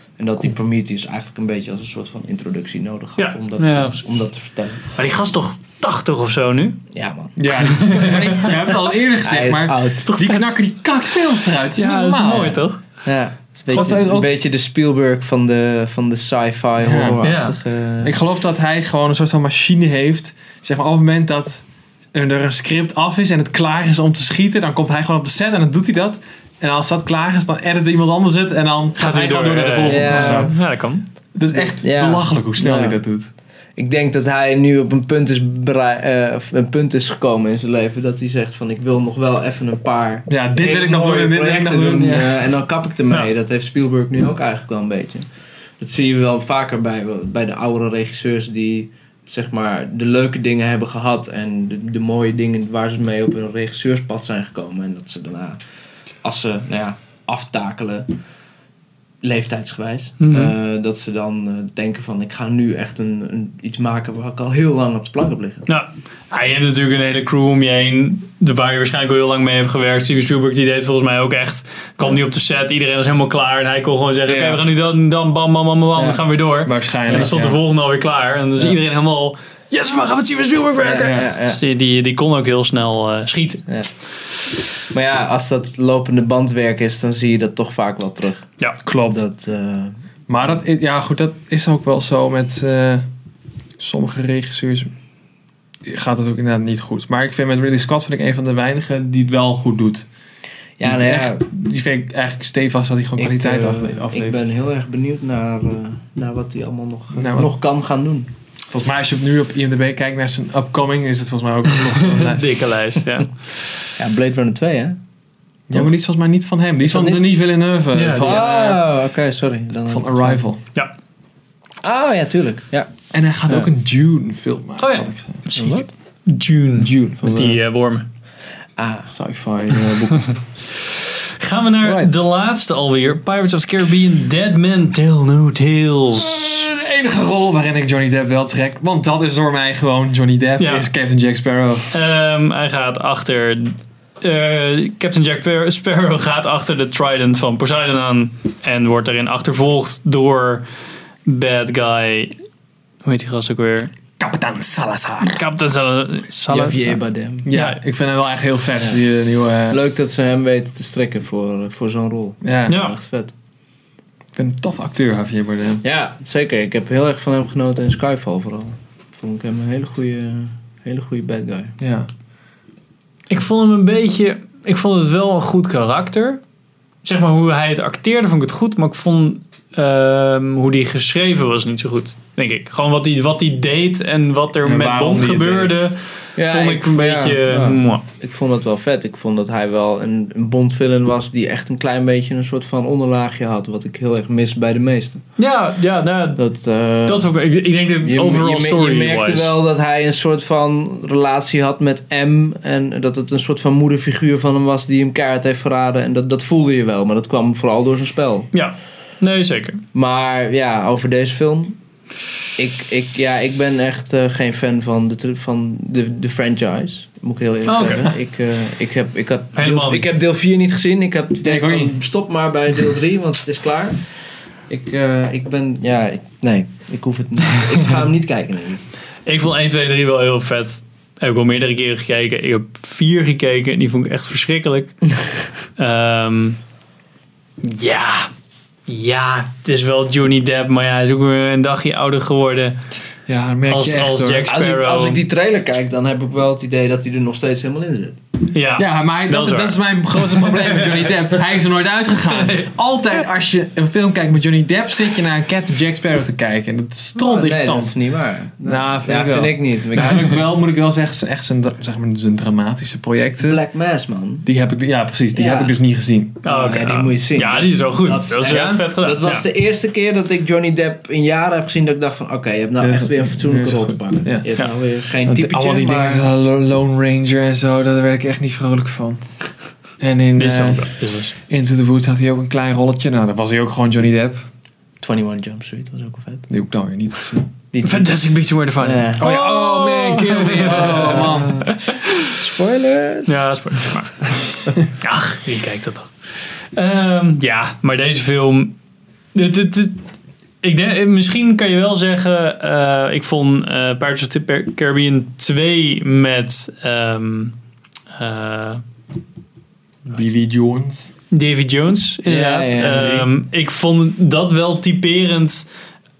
En dat die Prometheus eigenlijk een beetje als een soort van introductie nodig had Ja. om, dat, Ja, om dat te vertellen. Maar die gast is toch 80 of zo nu? Ja, man. Ja, die- maar ik- we hebben het al eerder Hij gezegd, is maar oud. die knakken die kakfilms eruit. Dat is Ja, niet dat is normaal. mooi toch? Ja, het is een Geloof beetje, dat ook- een beetje de Spielberg van de, van de sci-fi horrorachtige... Ik geloof dat hij gewoon een soort van machine heeft. Zeg maar op het moment dat er een script af is en het klaar is om te schieten, dan komt hij gewoon op de set en dan doet hij dat. En als dat klaar is, dan edit iemand anders het en dan gaat, hij hij gewoon door naar de eh, volgende. ja. of zo. Ja, dat kan. Het is echt Ja. belachelijk hoe snel Ja. hij dat doet. Ik denk dat hij nu op een punt, is berei- eh, of een punt is gekomen in zijn leven dat hij zegt van ik wil nog wel even een paar... Ja, dit wil ik nog hele doen en mooie dit wil ik nog projecten doen. Ja. eh, en dan kap ik ermee. Dat heeft Spielberg nu ook eigenlijk wel een beetje. Dat zie je wel vaker bij, bij de oudere regisseurs die zeg maar de leuke dingen hebben gehad en de, de mooie dingen waar ze mee op hun regisseurspad zijn gekomen. En dat ze daarna, als ze nou ja, aftakelen, leeftijdsgewijs, Mhm. eh, dat ze dan eh, denken van ik ga nu echt een, een, iets maken waar ik al heel lang op de plank heb liggen. Nou, ja, je hebt natuurlijk een hele crew om je heen. de- Waar je waarschijnlijk al heel lang mee hebt gewerkt. Steven Spielberg die deed volgens mij ook echt. Kwam niet op de set. Iedereen was helemaal klaar. En hij kon gewoon zeggen. Ja. Oké, we gaan nu dan, dan bam, bam, bam, bam. Ja. We gaan weer door. En Waarschijnlijk. dan stond de ja. volgende alweer klaar. En dan is Ja. iedereen helemaal... Yes, we gaan met Steven Spielberg werken. Ja, ja, ja. Dus die, die, die kon ook heel snel eh, schieten. Ja. Maar ja, als dat lopende bandwerk is, dan zie je dat toch vaak wel terug. Klopt. Dat, eh, Maar dat, i- ja, goed, dat is ook wel zo met eh, sommige regisseurs. Gaat het ook inderdaad niet goed. Maar ik vind met Ridley Scott vind ik een van de weinigen die het wel goed doet. ja, die, nou ja, echt, die vind ik eigenlijk stevast dat hij gewoon ik, kwaliteit eh, afle- ik aflevert. ben heel erg benieuwd naar, eh, naar wat hij allemaal nog, Nou, wat- nog kan gaan doen. Volgens mij als je op nu op IMDb kijkt naar zijn upcoming is het volgens mij ook nog zo'n lijst. Dikke lijst, ja. Ja, Blade Runner 2, hè? Ja, maar die is volgens mij niet van hem. Die is, Is dat van niet- Denis Villeneuve. Ja, van, eh, oh, oké, sorry. Dan van Arrival. Oh, ja, tuurlijk. Ja. En hij gaat Ja. ook een Dune film maken. Oh ja. had ik gezien. Precies. June. Dune. Van Met die die eh, wormen. Ah, sci-fi eh, boek. Gaan we naar Right. de laatste alweer. Pirates of the Caribbean, Dead Men Tell No Tales. Eh, De enige rol waarin ik Johnny Depp wel trek. Want dat is door mij gewoon Johnny Depp Ja. is Captain Jack Sparrow. Ehm, hij gaat achter. eh, Captain Jack Par- Sparrow gaat achter de Trident van Poseidon aan. En wordt daarin achtervolgd door Bad Guy. Hoe heet die gast ook weer? Kapitaan Salazar. Captain Sal Salazar. Javier Bardem. Ja, Ja. ik vind hem wel echt heel vet. Die eh, nieuwe... eh, Leuk dat ze hem weten te strikken voor, eh, voor zo'n rol. ja. Ja. Echt vet. ik vind hem een tof acteur, Javier Bardem. Ja, zeker. Ik heb heel erg van hem genoten in Skyfall vooral. Vond ik hem een hele goede, hele goede bad guy. Ja. Ik vond hem een beetje. Ik vond het wel een goed karakter. Zeg maar hoe hij het acteerde, vond ik het goed. Maar ik vond ehm, hoe die geschreven was niet zo goed. Denk ik. Gewoon wat hij wat die deed en wat er En met waarom Bond die het gebeurde. vond ik, een beetje. eh, ja. mwah. Ik vond dat wel vet. Ik vond dat hij wel een, een bondvillain was die echt een klein beetje een soort van onderlaagje had. Wat ik heel erg mis bij de meesten. Ja, ja, nou, Dat, eh, Dat is ook, ik, ik denk dat je, overall je, story je merkte wise. wel dat hij een soort van relatie had met M. En dat het een soort van moederfiguur van hem was die hem keihard heeft verraden. En dat, dat voelde je wel, maar dat kwam vooral door zijn spel. Ja, nee zeker. Maar ja, over deze film. Ik, ik, ja, ik ben echt eh, geen fan van de, tri- van de, de franchise. Moet ik heel eerlijk Oh, oké. zeggen. Ik, eh, ik, heb, ik, heb Helemaal deel, niet. ik heb deel 4 niet gezien. Ik heb het idee ik ook van, niet. stop maar bij deel 3, want het is klaar. Ik, eh, ik ben, ja, ik- nee, ik hoef het niet. Ik ga hem niet kijken. nee. Ik vond 1, 2, 3 wel heel vet. Heb ik al meerdere keren gekeken. Ik heb 4 gekeken en die vond ik echt verschrikkelijk. Ehm, ja. Ja, het is wel Johnny Depp, maar ja, hij is ook weer een dagje ouder geworden. Ja, dat merk Als- je echt als hoor. Jack- Als ik, Sparrow. als ik die trailer kijk, dan heb ik wel het idee dat hij er nog steeds helemaal in zit. Ja, Ja, maar hij- Dat dat, is dat, is waar. mijn grootste probleem met Johnny Depp. Hij is er nooit uitgegaan. Altijd als je een film kijkt met Johnny Depp, zit je naar een Captain Jack Sparrow te kijken. En dat stond Oh, nee, irritant. dat is niet waar. Nou, vind ja, ik wel. vind ik niet. Ik- Nou, heb ik wel, moet ik wel zeggen, zijn echt zijn, dra- zeg maar, zijn dramatische projecten. Black Mass, man. Die heb ik, ja precies, die Ja. heb ik dus niet gezien. Oh, oké, Ja, die nou. moet je zien. Ja, die is wel goed. Dat Dat, is is echt- echt vet gedaan. Dat was ja. de eerste keer dat ik Johnny Depp in jaren heb gezien dat ik dacht van oké, je hebt nou Dit is echt een- weer een fatsoenlijke dit is rol te goed. pakken. Dus Ja. Je hebt Ja. nou weer geen Want die- typetje, al die maar... dingen, zo, Lo- Lone Ranger en zo, daar werd ik echt niet vrolijk van. En in Dit is eh, ook wel- dit is- Into the Woods had hij ook een klein rolletje. Nou, dat was hij ook gewoon Johnny Depp. 21 Jump Street was ook wel vet. Die heb ik dan weer niet gezien. Die- Fantastic Beasts and Where to Find Them. Ja. Oh, ja, oh man, kill me. Oh man. Spoilers! Ja, dat is mooi. maar. Ach, wie kijkt dat dan? Ehm, ja, maar deze film. Het, het, het- ik denk, eh, misschien kan je wel zeggen. eh, ik vond eh Pirates of the Per- Caribbean 2 met. ehm, eh, B.B. Jones. Davy Jones, inderdaad. Ja, ja, Ehm, ik vond dat wel typerend